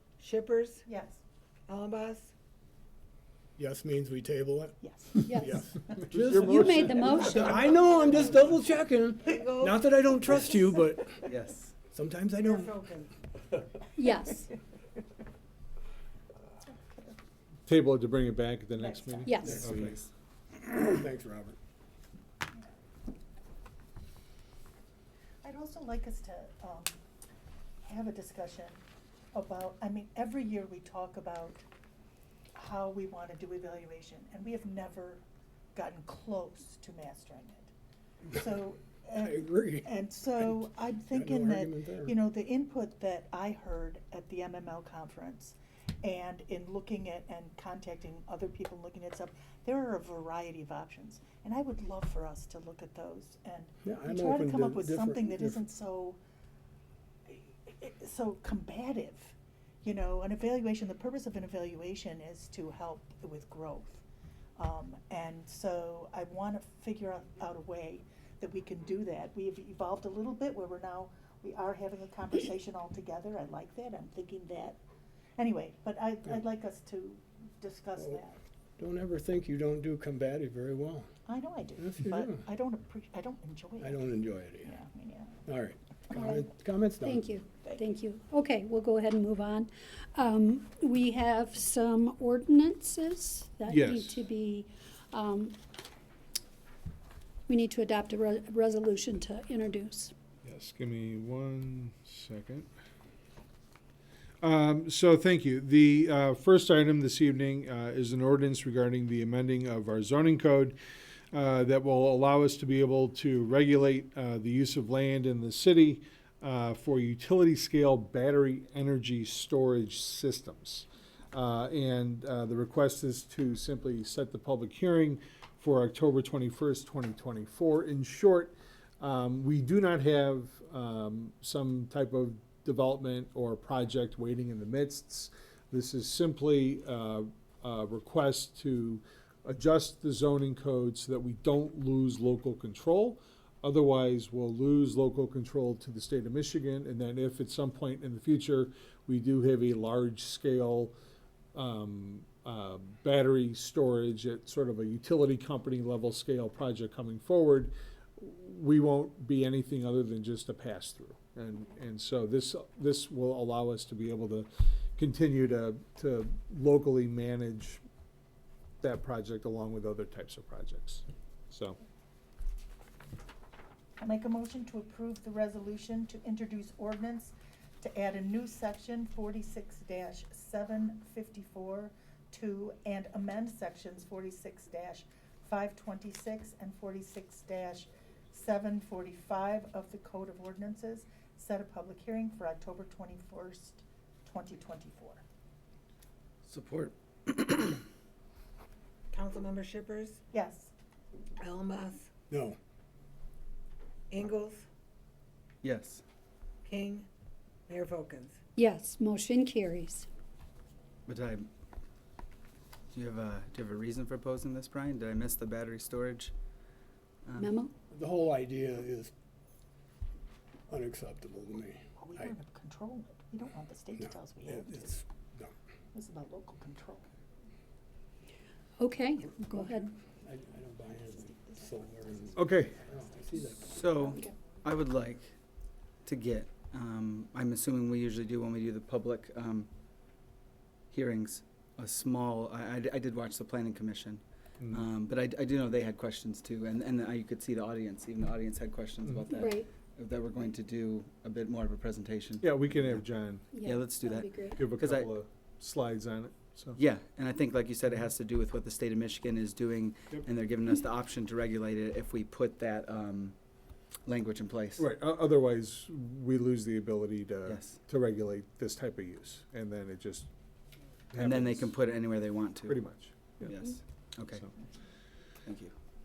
Shippers, Yes. Alabas, Yes means we table it? Yes. yes. Just- your You made the motion. I know, I'm just double checking. Eagle, Not that I don't trust you, but Yes. sometimes I don't. Norfolkin. Yes, Table it to bring it back at the next Next time. meeting? yes. Okay. Thanks, Robert. I'd also like us to um, have a discussion about, I mean, every year we talk about how we want to do evaluation, and we have never gotten close to mastering it. So. and- I agree. And so I'm no thinking that, argument there. you know, the input that I heard at the MML conference and in looking at and contacting other people, looking at stuff, there are a variety of options. And I would love for us to look at those and Yeah, and I'm try to open come to up with different- something that diff- isn't so, i- i- so combative. You know, an evaluation, the purpose of an evaluation is to help with growth. Um, and so I wanna figure out, out a way that we can do that. We've evolved a little bit where we're now, we are having a conversation all together. I like that. I'm thinking that. Anyway, but I, Yeah. I'd like us to discuss Well- that. Don't ever think you don't do combative very well. I know I do, Yes, you but do. I don't appre- I don't enjoy it. I don't enjoy it Yeah, either. I mean, yeah. All right, Comment- comments done. Thank you, Thank thank you. Okay, we'll go ahead and move on. Um, we have some ordinances that need Yes. to be, um, we need to adopt a re- resolution to introduce. Yes, give me one second. Um, so thank you. The uh, first item this evening uh, is an ordinance regarding the amending of our zoning code uh, that will allow us to be able to regulate uh, the use of land in the city uh, for utility scale battery energy storage systems. Uh, and uh, the request is to simply set the public hearing for October 21st, 2024. In short, um, we do not have um, some type of development or project waiting in the midst. This is simply uh, a request to adjust the zoning code so that we don't lose local control. Otherwise, we'll lose local control to the state of Michigan, and then if at some point in the future, we do have a large-scale um, uh, battery storage at sort of a utility company level scale project coming forward, we won't be anything other than just a pass-through. And, and so this, this will allow us to be able to continue to, to locally manage that project along with other types of projects. So, I make a motion to approve the resolution to introduce ordinance to add a new section forty-six seven fifty-four to and amend sections forty-six five twenty-six and forty-six seven forty-five of the Code of Ordinances. Set a public hearing for October twenty-first, twenty twenty-four. Support. Councilmember Shippers, Yes, Alabas, No, Ingalls, Yes. King, Mayor Folkins. Yes, motion carries. But I, do you have a, do you have a reason for posing this, Brian? Did I miss the battery storage? um, Memo? the whole idea is unacceptable to me. Well, we I- want to control it. We don't want the state to No, tell us we have it- to. it's, no. This is about local control. Okay, go ahead. I, I don't buy anything solar and, okay, I don't know, I see that. So, Okay. I would like to get, um, I'm assuming we usually do when we do the public, um, hearings, a small, I, I d- I did watch the planning commission. Mm-hmm. Mm. Um, but I, d- I do know they had questions too, and, and I could see the audience, even the audience had questions about that. Right, That we're going to do a bit more of a presentation. yeah, we can have John yeah. let's do That'd be great. give a 'Cause I- couple of slides on it, so. Yeah, and I think, like you said, it has to do with what the state of Michigan is doing, Yep. and they're giving us the option to regulate it if we put that um, language in place. Right, o- otherwise, we lose the ability to, Yes, to regulate this type of use, and then it just. and then they happens can put it anywhere they want to. Pretty much, yeah. Mm-hmm. Yes. Okay. so. Thank you.